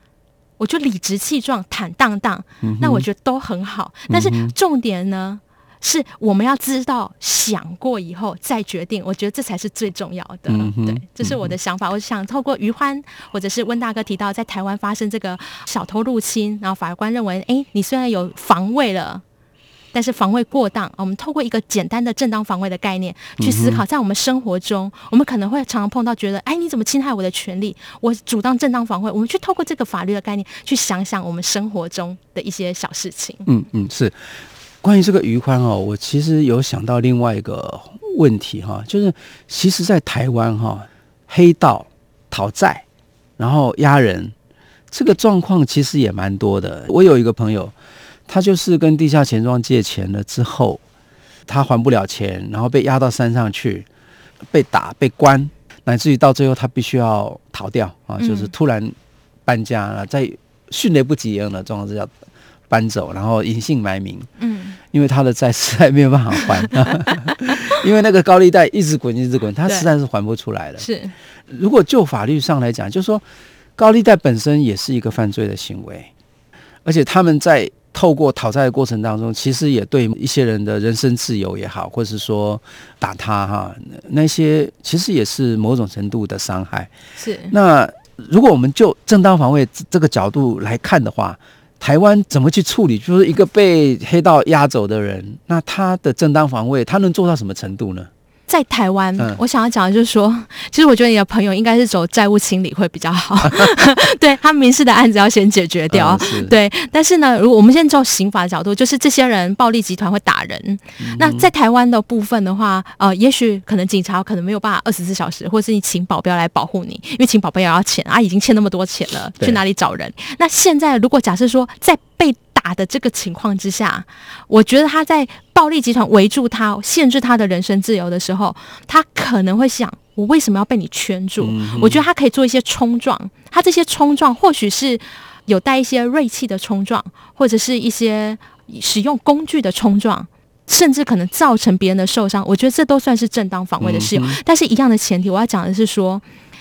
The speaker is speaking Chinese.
我就理直气壮、坦荡荡，那我觉得都很好。但是重点呢，是我们要知道想过以后再决定，我觉得这才是最重要的。嗯哼对，这是我的想法。我想透过于欢或者是温大哥提到，在台湾发生这个小偷入侵，然后法官认为，哎，你虽然有防卫了。但是防卫过当，我们透过一个简单的正当防卫的概念去思考，在我们生活中，我们可能会常常碰到觉得，哎，你怎么侵害我的权利？我主张正当防卫，我们去透过这个法律的概念去想想我们生活中的一些小事情。嗯嗯是。关于这个余宽哦，我其实有想到另外一个问题哈、就是其实，在台湾哈、黑道讨债，然后压人，这个状况其实也蛮多的。我有一个朋友，他就是跟地下钱庄借钱了之后，他还不了钱，然后被押到山上去，被打被关，乃至于到最后他必须要逃掉啊，嗯就是突然搬家了，在迅雷不及掩耳的状况之下搬走，然后隐姓埋名。嗯，因为他的债实在没有办法还，啊因为那个高利贷一直滚一直滚，他对实在是还不出来了。是如果就法律上来讲，就是说高利贷本身也是一个犯罪的行为，而且他们在透过讨债的过程当中，其实也对一些人的人身自由也好，或是说打他哈，那些其实也是某种程度的伤害。是，那如果我们就正当防卫这这个角度来看的话，台湾怎么去处理？就是一个被黑道压走的人，那他的正当防卫，他能做到什么程度呢？在台湾，嗯我想要讲的就是说， 其实我觉得你的朋友应该是走债务清理会比较好， 对他民事的案子要先解决嗯掉。是 对，但是呢，如果我们现在就刑法的角度，就是这些人暴力集团会打人。嗯那在台湾的部分的话，呃，也许可能警察可能没有办法二十四小时，或是你请保镖来保护你，因为请保镖也要钱啊，已经欠那么多钱了，对去哪里找人？那现在如果假设说在被打的这个情况之下，我觉得他在暴力集团围住他、限制他的人身自由的时候，他可能会想：我为什么要被你圈住？我觉得他可以做一些冲撞，他这些冲撞或许是有带一些锐气的冲撞，或者是一些使用工具的冲撞。甚至可能造成别人的受伤，我觉得这都算是正当防卫的事由。但是，一样的前提，我要讲的是说，